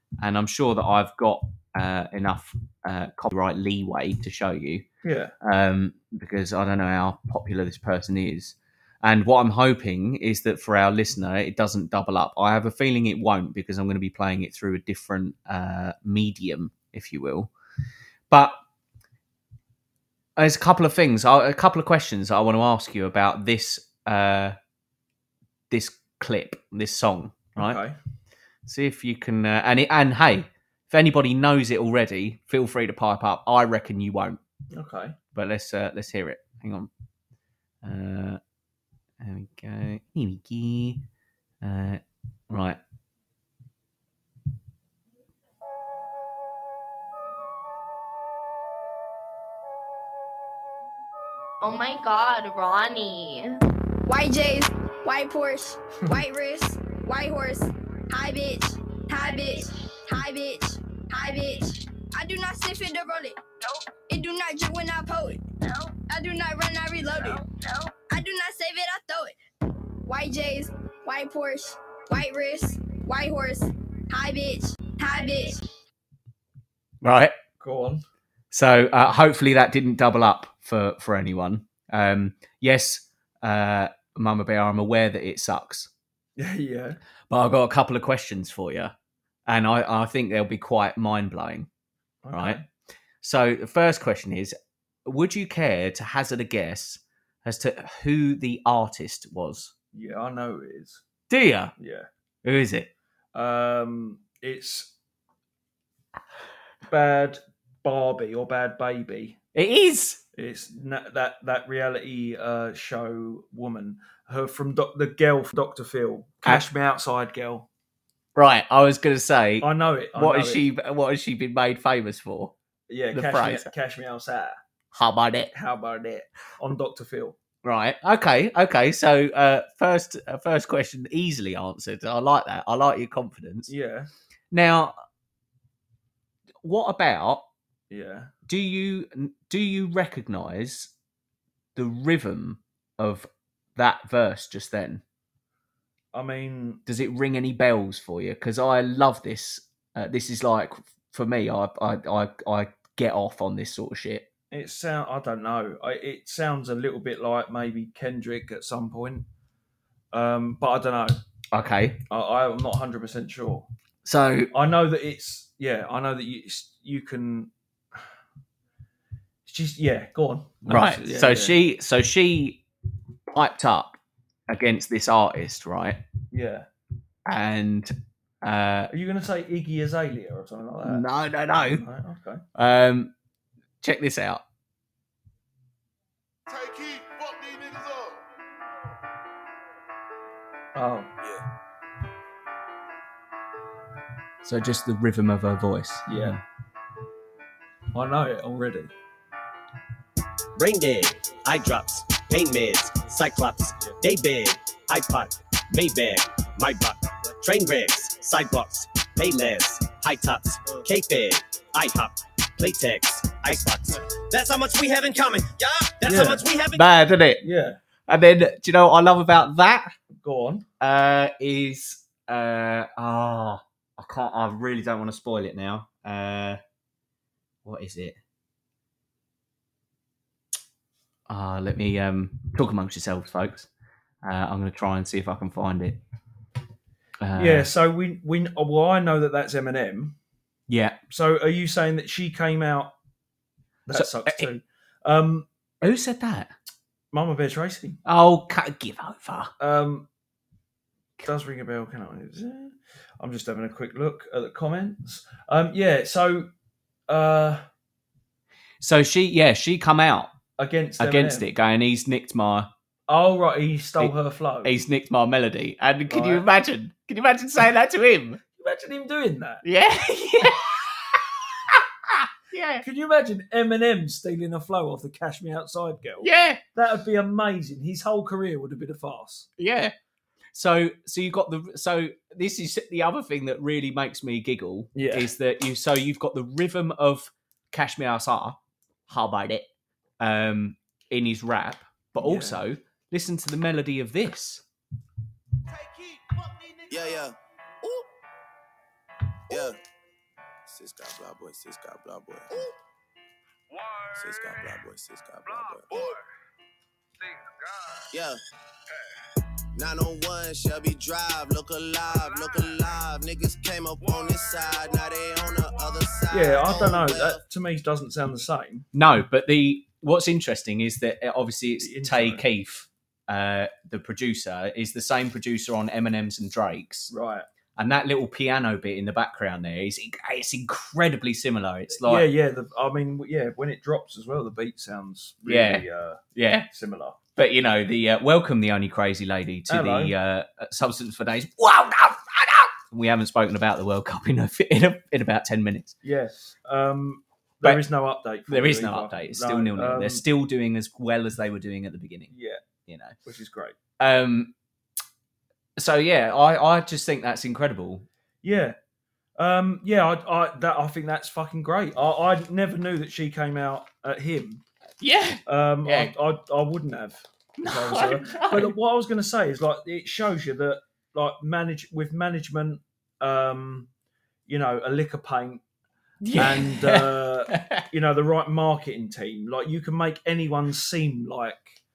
and I'm sure that I've got uh, enough uh, copyright leeway to show you. yeah. um, because I don't know how popular this person is. And what I'm hoping is that for our listener, it doesn't double up. I have a feeling it won't because I'm going to be playing it through a different uh, medium, if you will. But there's a couple of things, I- a couple of questions I want to ask you about this uh, this clip, this song, right? Okay. See if you can. Uh, and it, and hey, if anybody knows it already, feel free to pipe up. I reckon you won't Okay. but let's uh, let's hear it. Hang on. Uh, there we go. Here we go. Uh, right. Oh my god, Ronnie. White J's, white Porsche, white wrist, white horse. Hi bitch, hi bitch, hi bitch, hi bitch. I do not sniff it to roll it. No. It do not drip when I pull it. No. I do not run, I reload it. No. I do not save it, I throw it. White J's, white Porsche, white wrist, white horse. Hi bitch, hi bitch. Right. Go on. So uh, hopefully that didn't double up for for anyone. Um, yes, uh, Mama Bear, I'm aware that it sucks, Yeah, yeah. but I've got a couple of questions for you, and I I think they'll be quite mind blowing. Okay. Right. So the first question is: Would you care to hazard a guess as to who the artist was? Yeah, I know it is. Do you? Yeah. Who is it? Um, it's bad Barbie or bad baby. It is. It's na- that that reality uh, show woman, her from doc- the girl from Doctor Phil, Cash Me Outside girl. Right, I was going to say, I know it. I what know has it. she? What has she been made famous for? Yeah, the cash me, phrase? cash me outside. How about it? How about that on Doctor Phil? Right. Okay. Okay. So, uh, first, uh, first question easily answered. I like that. I like your confidence. Yeah, Now, what about? yeah. Do you do you recognise the rhythm of that verse just then? I mean, does it ring any bells for you? Because I love this. Uh, this is like for me. I, I I I get off on this sort of shit. it sound. I don't know. I, it sounds a little bit like maybe Kendrick at some point, um, but I don't know. Okay, I, I'm not 100 percent sure. so I know that it's yeah. I know that you it's, you can. She's yeah. Go on. No, right, yeah, so yeah. she so she piped up against this artist, right? Yeah. And uh, Are you going to say Iggy Azalea or something like that? no, no, no. No, okay. Um, check this out. Take heat, fuck these niggas up. Oh So just the rhythm of her voice. yeah. I know it already. Brain dead, eye drops, pain meds, cyclops, day bed, iPod, Maybach, my buck, train wrecks, sidewalks, payless, high tops, K-Fed, IHOP, Playtex, Icebox. That's how much we have in common, yeah. That's Yeah. how much we have in Bad, isn't it? Yeah. And then do you know what I love about that? Go on. uh, is uh ah I can't I really don't want to spoil it now. Uh, what is it? Ah, let me um talk amongst yourselves, folks. Uh, I'm going to try and see if I can find it. Uh, yeah. So we we well I know that that's Eminem. yeah. So are you saying that she came out? That So- eh, sucks too. Um, Who said that? Mama Bear Tracy. Oh, cut, give over. Um, does ring a bell? Can I? I'm just having a quick look at the comments. Um, yeah. So, uh, So she, yeah, she come out against against Eminem. it, going, "He's nicked my, Oh right, he stole her flow. he's nicked my melody." And can you Right. imagine? Can you imagine saying that to him? Imagine him doing that. Yeah, yeah, yeah, Can you imagine Eminem stealing a flow off the Cash Me Outside girl? yeah, That would be amazing. His whole career would have been a farce. yeah. So so you got the so this is the other thing that really makes me giggle Yeah. is that you so you've got the rhythm of Kashmir Sar, how about it? Um in his rap, but Yeah. also listen to the melody of this. Yeah, yeah. Ooh. Yeah. Sis got blah boy, sis got blah boy. Sis got blah boy, sis got blah boy. Yeah. 901 Shelby Drive, look alive, look alive. Niggas came up on this side, now they on the other side. Yeah, I don't know. Oh, well. That to me doesn't sound the same. No, but the what's interesting is that uh, obviously it's The intro. Tay Keefe, uh, the producer, is the same producer on Eminem's and Drake's, Right. and that little piano bit in the background there is it's incredibly similar. It's yeah, like yeah. The, I mean, yeah, when it drops as well, the beat sounds really uh, yeah, similar. but you know the uh, welcome the only crazy lady to the Hello. uh, substance for days. Wow, no, no, no. we haven't spoken about the World Cup in a, in, a, in about ten minutes. Yes. Um, there But is no update. for There you is no either. update. It's still No, nil nil. um, They're still doing as well as they were doing at the beginning. yeah, You know. which is great. Um, so yeah, I, I just think that's incredible. Yeah. Um, yeah, I, I, that, I think that's fucking great. I, I never knew that she came out at him. Yeah, Um, Yeah. I, I, I wouldn't have. No, sir. But what I was going to say is like it shows you that like manage with management, um, you know, a lick of paint and uh, you know the right marketing team, like you can make anyone seem like